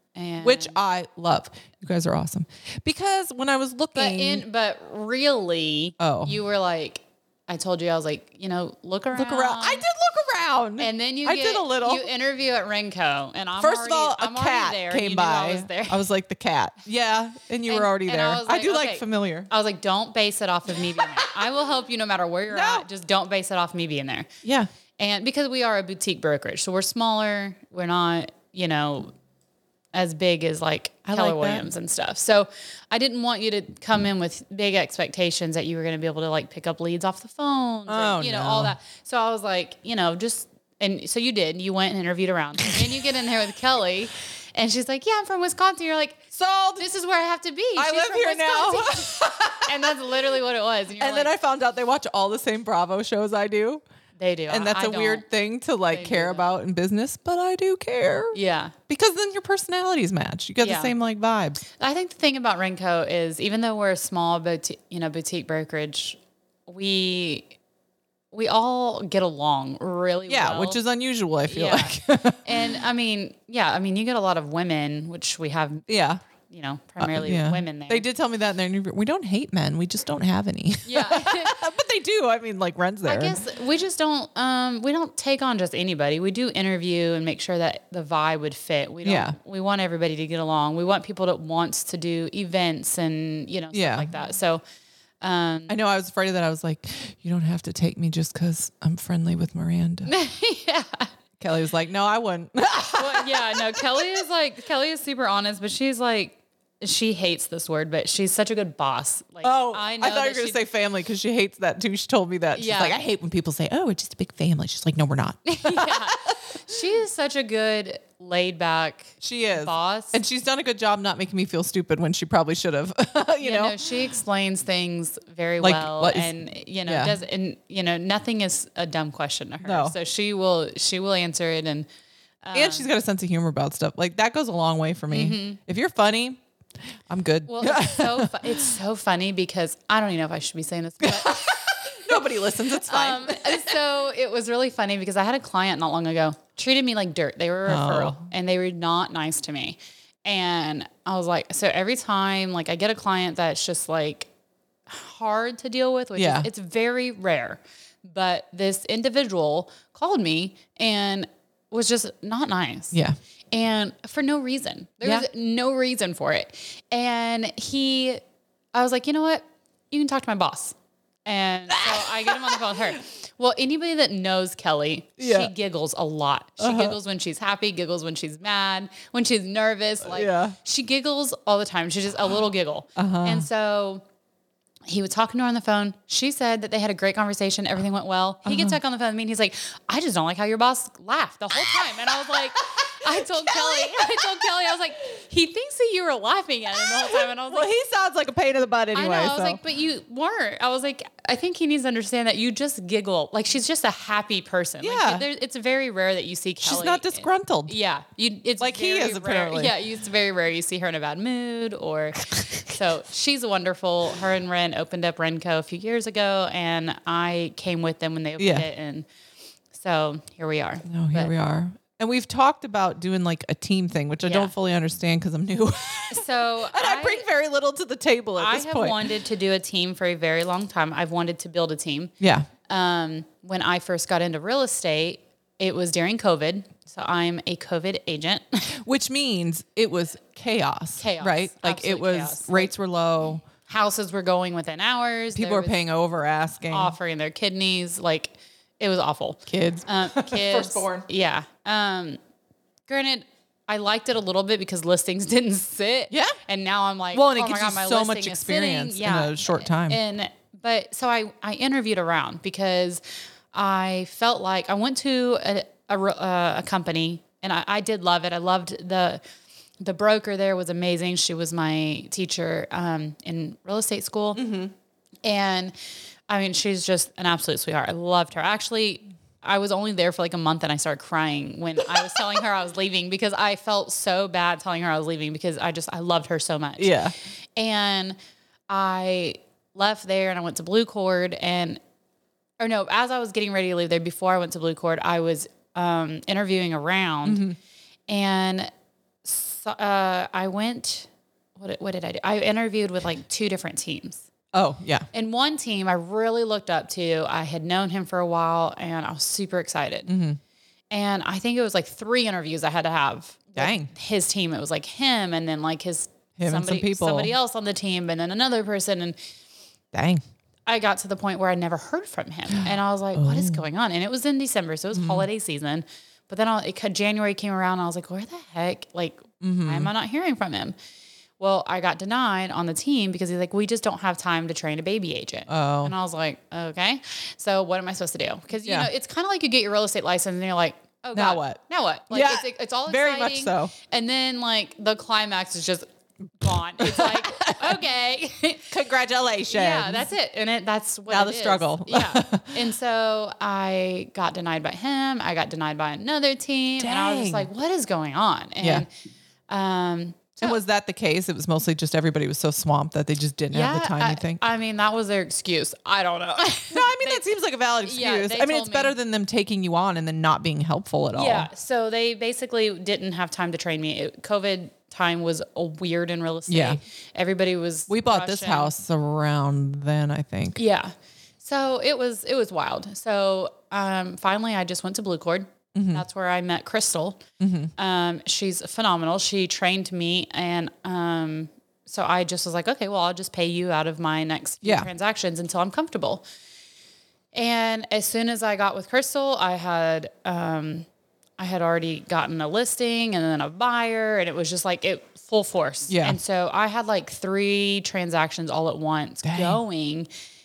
and Which I love. You guys are awesome. Because when I was looking But in but really, Oh. you were like, I told you, I was like, you know, look around, look around. I did look around. and then you, I get, did a little You interview at Renko, and I'm First already, of all, a I'm already cat there, and came you knew by. I was there. like the cat. Yeah, and you And- were already and there. I, I was do like okay. familiar. I was like, don't base it off of me being there. I will help you no matter where you're No. at. Just don't base it off me being there. Yeah, And because we are a boutique brokerage, so we're smaller, we're not, you know, as big as like Keller like that. Williams and stuff. So I didn't want you to come in with big expectations that you were going to be able to like pick up leads off the phone, Oh, you know, all no. that. So I was like, you know, just and so you did. You went and interviewed around. And then you get in there with Kelly, and she's like, "Yeah, I'm from Wisconsin." You're like, sold. "This is where I have to be." I She's live from here Wisconsin." and that's literally what it was. And, you're now. and like, then I found out they watch all the same Bravo shows I do, they do, and that's a a weird thing to like care about in business. But I do care Yeah, because then your personalities match. You got the Yeah. same like vibes. I think the thing about Renko is even though we're a small boutique, you know, boutique brokerage, we we all get along really Yeah, well. which is unusual. I feel Yeah. like. and I mean, yeah, I mean, you get a lot of women, which we have, yeah. you know, primarily Uh, yeah. women there. They did tell me that in their interview. We don't hate men. We just don't have any. Yeah. but they do. I mean, like Ren's there. I guess we just don't um we don't take on just anybody. We do interview and make sure that the vibe would fit. We don't Yeah. we want everybody to get along. We want people that wants to do events and, you know, stuff Yeah. like that. So um I know I was afraid of that. I was like, you don't have to take me just because I'm friendly with Miranda. yeah. Kelly was like, no, I wouldn't. well, yeah, no, Kelly is like Kelly is super honest, but she's like she hates this word, but she's such a good boss. Like oh, I, I know thought you were that going to she- say family because she hates that too. She told me that. She's Yeah. like, I hate when people say, oh, it's just a big family. She's like, no, we're not. she is such a good laid back She is. boss. And she's done a good job not making me feel stupid when she probably should have. you Yeah, know? no, she explains things very Like, well, what is- and you know, yeah. does and you know, nothing is a dumb question to her. No. So she will, she will answer it, and and um, she's got a sense of humor about stuff. Like, that goes a long way for me. If you're funny, I'm good. Mm-hmm. well, it's so fu- it's so funny because I don't even know if I should be saying this. But, Nobody listens. It's fine. um, so it was really funny because I had a client not long ago treated me like dirt. They were a referral, Oh. and they were not nice to me, and I was like, so every time like I get a client that's just like hard to deal with, which Yeah. is, it's very rare. But this individual called me and was just not nice. yeah. And for no reason. There was no reason for it. And he, I was like, you know what? You can talk to my boss. And so I get him on the phone with her. Well, anybody that knows Kelly, Yeah. Uh-huh. she giggles a lot. She giggles when she's happy, giggles when she's mad, when she's nervous. Like Yeah. Uh-huh. she giggles all the time. She's just a little giggle. And so He was talking to her on the phone. She said that they had a great conversation. Everything went well. He Uh-huh. gets back on the phone with me and he's like, I just don't like how your boss laughed the whole time. And I was like, I told Kelly, I told Kelly, I was like, he thinks that you were laughing at him the whole time. And I was Well, like, he sounds like a pain in the butt anyway. I know. I was so. like, but you weren't. I was like, I think he needs to understand that you just giggle. Like she's just a happy person. Like, Yeah. there- it's very rare that you see Kelly. eh, She's not disgruntled. Yeah, you. It's Like he very is, rare- apparently. Yeah, you- it's very rare you see her in a bad mood or. so she's wonderful. Her and Ren opened up Renco a few years ago, and I came with them when they opened Yeah. it, and so here we are. Oh, here we are. And we've talked about doing like a team thing, which I Yeah. don't fully understand because I'm new. and So I, bring very little to the table at I this have point. wanted to do a team for a very long time. I've wanted to build a team. Yeah. um, when I first got into real estate, it was during COVID. So I'm a COVID agent. Which means it was chaos. Chaos. Right? Like Absolute it was chaos. rates were low. Houses were going within hours. People There were was paying over asking. offering their kidneys. Like it was awful. Kids. Um, kids, Firstborn. Yeah. Um, granted, I liked it a little bit because listings didn't sit. Yeah. And now I'm like, Well, and it oh my gives you God, my so listing much is sitting. experience in Yeah. a short time. And but so I I interviewed around because I felt like I went to a a, re- uh, a company and I, I did love it. I loved the the broker there was amazing. She was my teacher um, in real estate school, Mm-hmm. and I mean she's just an absolute sweetheart. I loved her. Actually, I was only there for like a month and I started crying when I was telling her I was leaving because I felt so bad telling her I was leaving because I just I loved her so much yeah. and I left there and I went to Blue Cord and or no, as I was getting ready to leave there before I went to Blue Cord, I was um, interviewing around and so, uh, I went what did- what did I do? I interviewed with like two different teams. Oh, yeah. And one team I really looked up to. I had known him for a while and I was super excited. Mm-hmm. And I think it was like three interviews I had to have. with Dang. His team. It was like him and then like his Him and some somebody, people. somebody else on the team and then another person. And Dang. I got to the point where I never heard from him. And I was like, what Oh. is going on? And it was in December, so it was Mm-hmm. holiday season. But then I, it, ca- January came around, and I was like, where the heck? Like, why Mm-hmm. am I not hearing from him? Well, I got denied on the team because he's like, we just don't have time to train a baby agent. Oh. And I was like, okay. So what am I supposed to do? Because, you Yeah. know, it's kind of like you get your real estate license and you're like, oh, Now God, what? Now what? Like, Yeah, it's, it's all very much exciting. so. And then, like, the climax is just gone. It's like, okay. Congratulations. Yeah, that's it. And it that's what Now it the is. struggle. Yeah. and so I got denied by him. I got denied by another team. And I was just Dang. like, what is going on? And um And was that the case? It was mostly just everybody was so swamped that they just didn't yeah, have the time, I, you think? I mean, that was their excuse. I don't know. no, I mean, that seems like a valid yeah, excuse. they I mean, told it's me- better than them taking you on and then not being helpful at all. Yeah. So they basically didn't have time to train me. It, COVID time was a weird in real estate. Yeah. Everybody was We bought this rushing. house around then, I think. Yeah. So it was it was wild. So um, finally, I just went to Blue Cord. That's where I met Crystal. Um, she's phenomenal. She trained me, and um, so I just was like, okay, well, I'll just pay you out of my next few Yeah. transactions until I'm comfortable. And as soon as I got with Crystal, I had um, I had already gotten a listing and then a buyer, and it was just like it full force. Yeah. And so I had like three transactions all at once going.